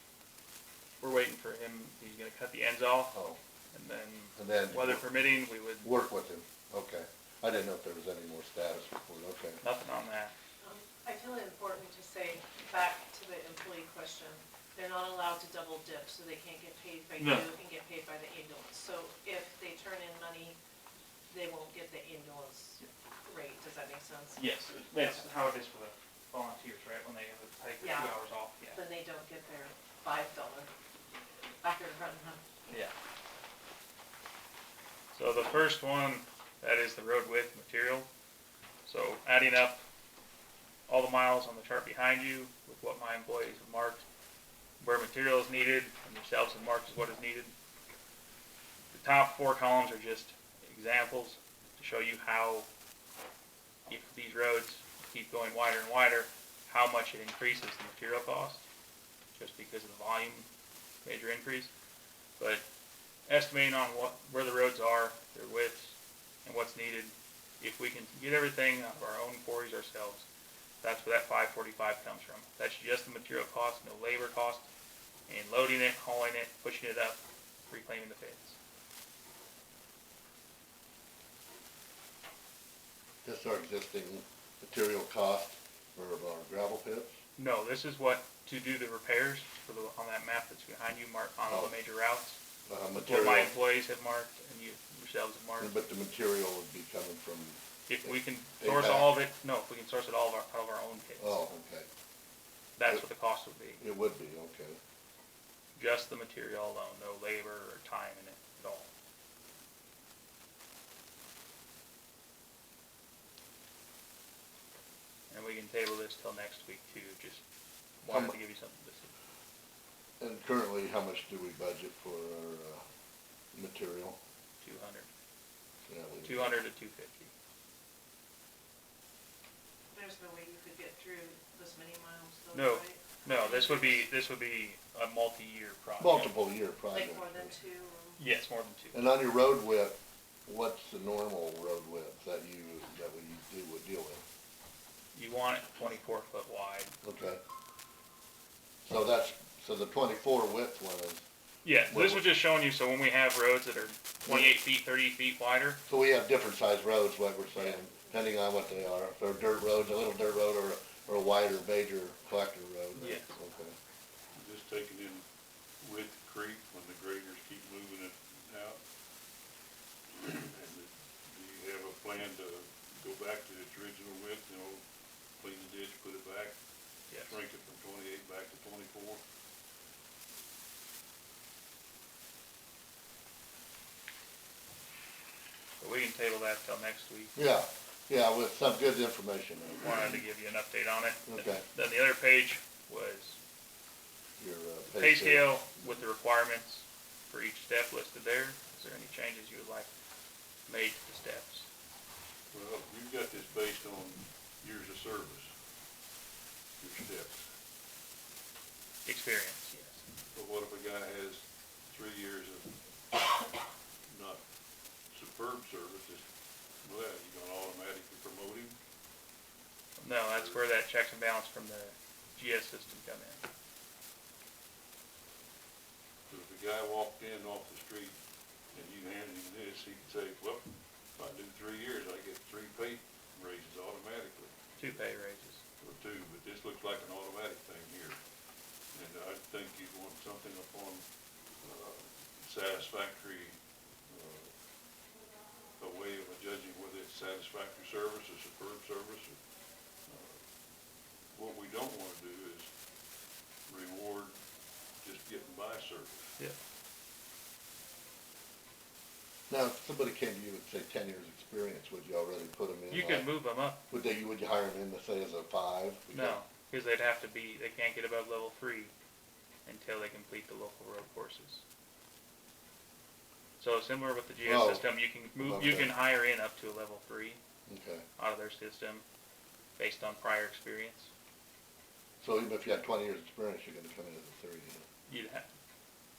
We're waiting for him, he's gonna cut the ends off, Oh, and then, and then weather permitting, we would, work with him, okay. I didn't know if there was any more status report, okay. nothing on that. Um, I feel it important to say, back to the employee question, they're not allowed to double dip, so they can't get paid by you No. and get paid by the ambulance. So if they turn in money, they won't get the ambulance rate, does that make sense? Yes, that's how it is for the volunteers, right, when they have to take the Yeah. two hours off, yeah. Then they don't get their five dollar back in front of them. Yeah. So the first one, that is the road width material. So adding up all the miles on the chart behind you with what my employees have marked, where material is needed, and yourselves have marked as what is needed. The top four columns are just examples to show you how, if these roads keep going wider and wider, how much it increases the material cost, just because of the volume major increase but estimating on what, where the roads are, their widths, and what's needed. If we can get everything out of our own quarries ourselves, that's where that five forty-five comes from. That's just the material cost, no labor cost, and loading it, hauling it, pushing it up, reclaiming the pits. Just our existing material cost for our gravel pits? No, this is what, to do the repairs for the, on that map that's behind you, mark on all the major routes. Uh, What my Oh. material, employees have marked and you yourselves have marked. but the material would be coming from, If we can They source back. all of it, no, if we can source it all of our, out of our own pits, oh, okay, that's what the cost would be. it would be, okay. just the material alone, no labor or time in it at all. And we can table this till next week too, just wanted to give you something to see. And currently, how much do we budget for our, uh, material? Two hundred. Yeah, we- Two hundred to two fifty. There's no way you could get through this many miles though, No. right? No, this would be, this would be a multi-year project. Multiple year Like project. more than two, or- Yes, more than two. And on your road width, what's the normal road width that you, that we do, would deal with? You want it twenty-four foot wide. Okay. So that's, so the twenty-four width one is, Yeah, this was just showing you, so when we have roads that are twenty-eight feet, thirty feet wider, so we have different sized roads, like we're saying, depending on what they are. If they're dirt roads, a little dirt road or, or a wider major collector road. Yes. Okay. Just taking in with the creek when the graders keep moving it out. And it- do you have a plan to go back to its original width, you know, clean the ditch, put it back, yes. shrink it from twenty-eight back to twenty-four? But we can table that till next week. Yeah, yeah, with some good information. wanted to give you an update on it. Okay. Then the other page was Your, uh. pay scale with the requirements for each step listed there. Is there any changes you would like made to the steps? Well, you've got this based on years of service, your steps. Experience, yes. But what if a guy has three years of not superb service, just, well, you gonna automatically promote him? No, that's where that checks and balance from the GS system come in. Cause if a guy walked in off the street and you handed him this, he could say, well, if I do three years, I get three pay raises automatically, Two pay raises. or two, but this looks like an automatic thing here. And I think you'd want something upon, uh, satisfactory, uh, a way of judging whether it's satisfactory service or superb service. or, uh, What we don't wanna do is reward just getting by service. Yeah. Now, if somebody came to you and say ten years experience, would you already put them in? You like- can move them up. Would they, would you hire them in to say as a five? No, because they'd have to be, they can't get above level three until they complete the local road courses. So similar with the GS Oh, system, you can move, above you that. can hire in up to a level three. Okay, out of their system based on prior experience. so even if you had twenty years experience, you're gonna come in as a thirty. You'd have,